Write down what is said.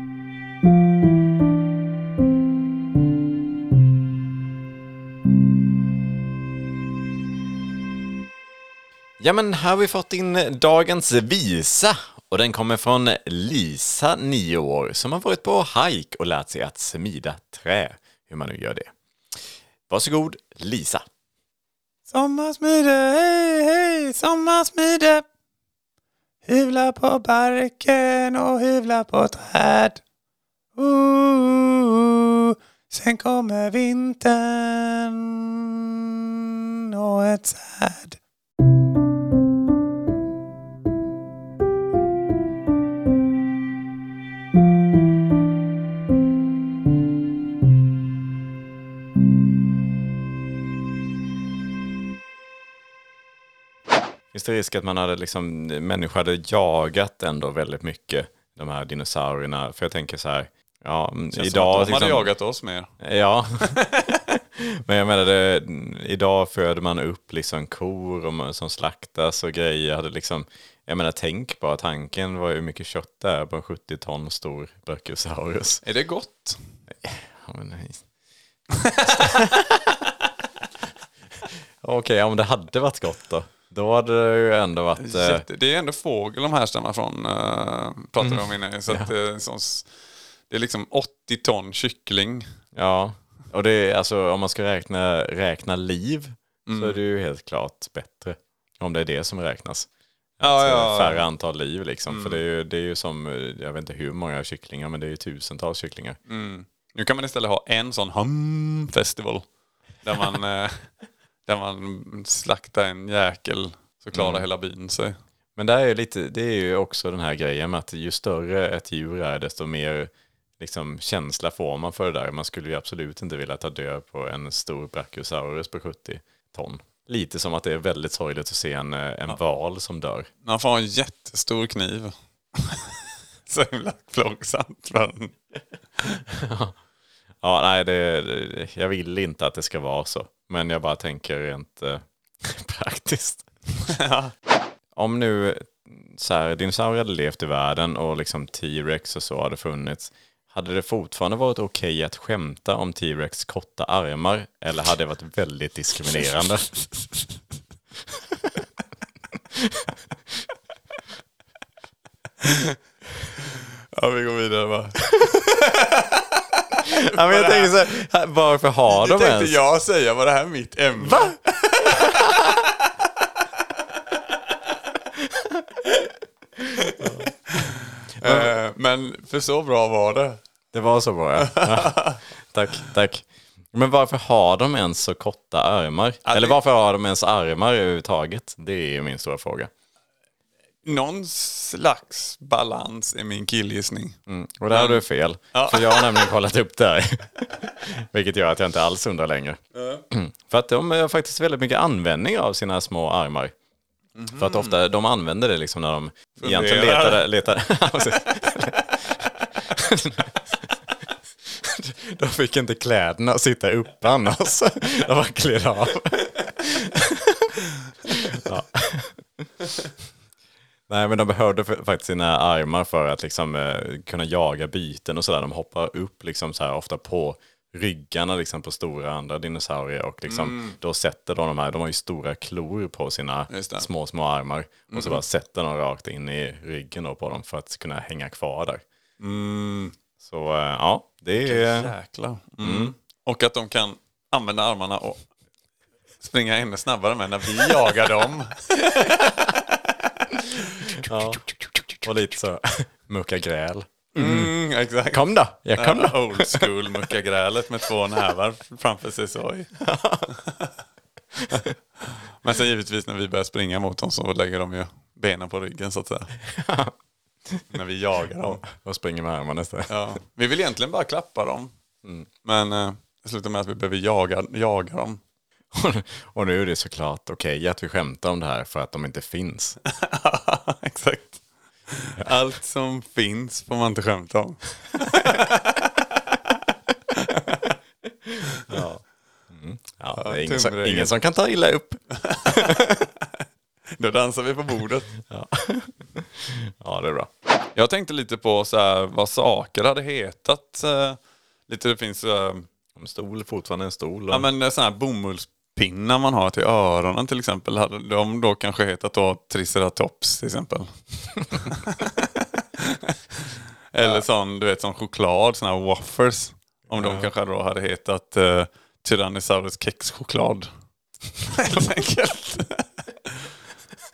Ja, men här har vi fått in dagens visa. Och den kommer från Lisa, 9 år, som har varit på hajk och lärt sig att smida trä. Hur man nu gör det. Varsågod, Lisa. Sommarsmide, hej hej, sommarsmide. Hyvla på barken och hyvla på träd. Ooh, sen kommer vintern och er ett säd. Finns det risk att man hade liksom, människor hade jagat ändå väldigt mycket de här dinosaurierna? För jag tänker så här, ja, mm, Känns idag... som att de hade liksom- jagat oss mer. Ja. Men jag menar, det, idag föder man upp liksom kor och man, som slaktas och grejer. Jag Hade liksom, jag menar, tänk bara tanken var ju hur mycket kött det är på en 70 ton stor brachiosaurus. Är det gott? Ja, men nej. Okej, om det hade varit gott då. Då hade det ju ändå varit... eh, Jätte, det är ändå fågel de härstammar från, eh, pratade vi om innan. Så att, eh, sån s- det är liksom 80 ton kyckling. Ja, och det är alltså om man ska räkna, räkna liv Mm. så är det ju helt klart bättre. Om det är det som räknas. Alltså, Ja, ja, Mm. Färre antal liv liksom. För det är, ju, det är ju som, eh, jag vet inte hur många kycklingar, men det är ju tusentals kycklingar. Nu kan man istället ha en sån hum festival. Där man eh, Där man slaktar en jäkel så klarar hela byn sig. Men det, här är ju lite, det är ju också den här grejen med att ju större ett djur är desto mer liksom, känsla får man för det där. Man skulle ju absolut inte vilja ta död på en stor brachiosaurus på 70 ton. Lite som att det är väldigt sorgligt att se en, eh, en val som dör. Man får ha en jättestor kniv. så himla plågsamt. Men Ja, nej, det, det- jag vill inte att det ska vara så. Men jag bara tänker rent eh, praktiskt. Om nu så här, dinosaurier hade levt i världen och liksom T-Rex och så hade funnits. Hade det fortfarande varit okej att skämta om T-Rex korta armar? Eller hade det varit väldigt diskriminerande? ja, vi går vidare va. ja, men jag tänker så här, varför har Det de tänkte ens? jag säga, var det här mitt ämne? Va? Eh, Men för så bra var det. Det var så bra, ja. ja. Tack, tack. Men varför har de ens så korta armar? Eller varför har de ens armar överhuvudtaget? Det är ju min stora fråga. Någon slags balans är min killgissning. Och där har du fel. För jag har nämligen kollat upp det här. Vilket gör att jag inte alls undrar längre. För att de har faktiskt väldigt mycket användning av sina små armar. För att ofta, de använder det liksom när de egentligen Funderar. letar... letar Ja, precis. de fick inte kläderna att sitta uppe annars. De var klädda av. ja. Nej, men de behövde för, faktiskt sina armar för att liksom, eh, kunna jaga byten och sådär. De hoppar upp liksom, så här, ofta på ryggarna liksom, på stora andra dinosaurier och liksom, då sätter de de här, de har ju stora klor på sina Mm. Just det. Mm. små, små armar. Och så bara sätter de rakt in i ryggen då på dem för att kunna hänga kvar där. Mm. Så eh, ja, det är... Jäklar. Mm. Och att de kan använda armarna och springa ännu snabbare med när vi jagar dem. Ja. Och lite så, mucka gräl. Mm, exakt. Kom då, jag kom då. Ja, Old school muckagrälet med två nävar framför sig soj. Men sen givetvis när vi börjar springa mot dem så lägger de ju benen på ryggen så att säga. när vi jagar dem. Och springer med armarna istället. Ja. Vi vill egentligen bara klappa dem. Men eh, det slutar med att vi behöver jaga, jaga dem. Och nu är det såklart okej att vi skämtar om det här för att de inte finns. Exakt. Allt som finns får man inte skämta om. Ja, det är ingen, som, tumregeln. ingen som kan ta illa upp. Då dansar vi på bordet. Ja, det är bra. Jag tänkte lite på så här, vad saker hade hetat. eh, Lite det finns eh, En stol, fortfarande en stol. Och... ja, men, eh, såna här bomullspinnar man har till öronen till exempel. Hade de då kanske hetat då Triceratops till exempel. Eller sån, du vet, sån choklad, såna här waffers. Om de kanske då hade hetat eh, Tyrannosaurus kexchoklad. Helt enkelt.